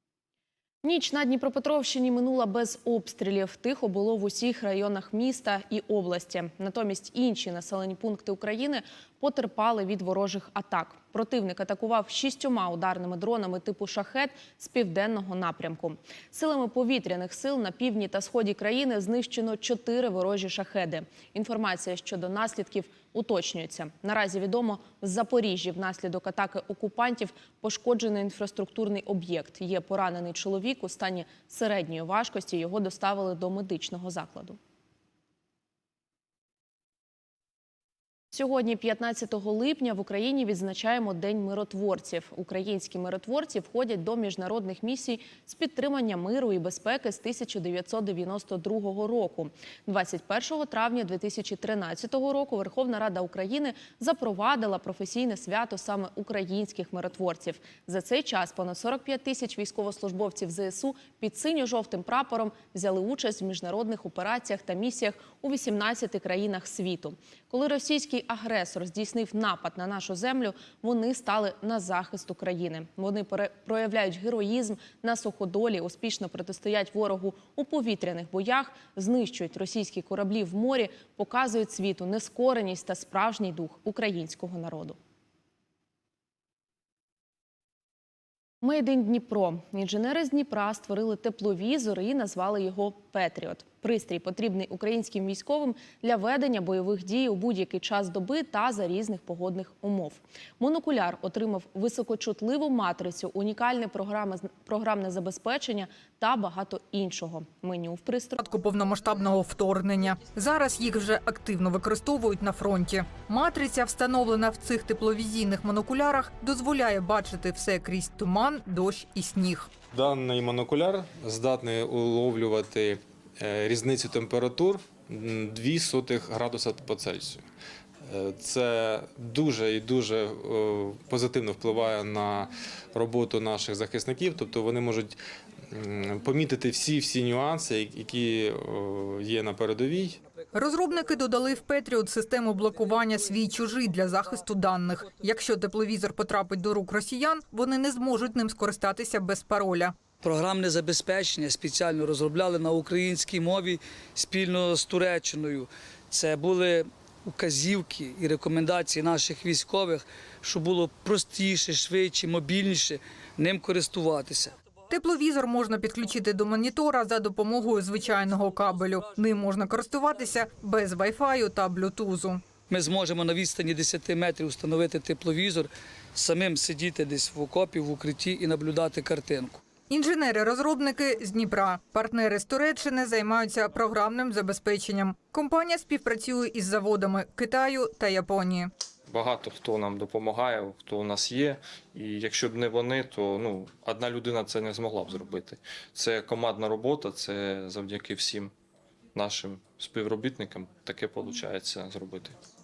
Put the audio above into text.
Ніч на Дніпропетровщині минула без обстрілів. Тихо було в усіх районах міста і області. Натомість інші населені пункти України потерпали від ворожих атак. Противник атакував шістьома ударними дронами типу шахет з південного напрямку. Силами повітряних сил на півдні та сході країни знищено чотири ворожі шахеди. Інформація щодо наслідків уточнюється. Наразі відомо, в Запоріжжі внаслідок атаки окупантів пошкоджений інфраструктурний об'єкт. Є поранений чоловік у стані середньої важкості. Його доставили до медичного закладу. Сьогодні, 15 липня, в Україні відзначаємо День миротворців. Українські миротворці входять до міжнародних місій з підтримання миру і безпеки з 1992 року. 21 травня 2013 року Верховна Рада України запровадила професійне свято саме українських миротворців. За цей час понад 45 тисяч військовослужбовців ЗСУ під синьо-жовтим прапором взяли участь в міжнародних операціях та місіях у 18 країнах світу. Коли російський агресор здійснив напад на нашу землю, вони стали на захист України. Вони проявляють героїзм на суходолі, успішно протистоять ворогу у повітряних боях, знищують російські кораблі в морі, показують світу нескореність та справжній дух українського народу. Мейдин Дніпро. Інженери з Дніпра створили тепловізор і назвали його Петріот. Пристрій потрібний українським військовим для ведення бойових дій у будь-який час доби та за різних погодних умов. Монокуляр отримав високочутливу матрицю, унікальне програми- програмне забезпечення та багато іншого. Меню в пристрої. початку повномасштабного вторгнення. Зараз їх вже активно використовують на фронті. Матриця, встановлена в цих тепловізійних монокулярах, дозволяє бачити все крізь туман, дощ і сніг. Даний монокуляр здатний уловлювати різницю температур м, 2 сотих градуса по Цельсію. Е, Це дуже і дуже е, позитивно впливає на роботу наших захисників, тобто вони можуть помітити всі всі нюанси, які е, є на передовій. Розробники додали в Петріот систему блокування свій-чужий для захисту даних. Якщо тепловізор потрапить до рук росіян, вони не зможуть ним скористатися без пароля. Програмне забезпечення спеціально розробляли на українській мові спільно з Туреччиною. Це були указівки і рекомендації наших військових, щоб було простіше, швидше, мобільніше ним користуватися. Тепловізор можна підключити до монітора за допомогою звичайного кабелю. Ним можна користуватися без Wi-Fi та блютузу. Ми зможемо на відстані 10 метрів встановити тепловізор, самим сидіти десь в окопі, в укритті і наблюдати картинку. Інженери-розробники з Дніпра, партнери з Туреччини займаються програмним забезпеченням. Компанія співпрацює із заводами Китаю та Японії. Багато хто нам допомагає, хто у нас є. І якщо б не вони, то ну, одна людина це не змогла б зробити. Це командна робота, це завдяки всім нашим співробітникам таке виходить зробити.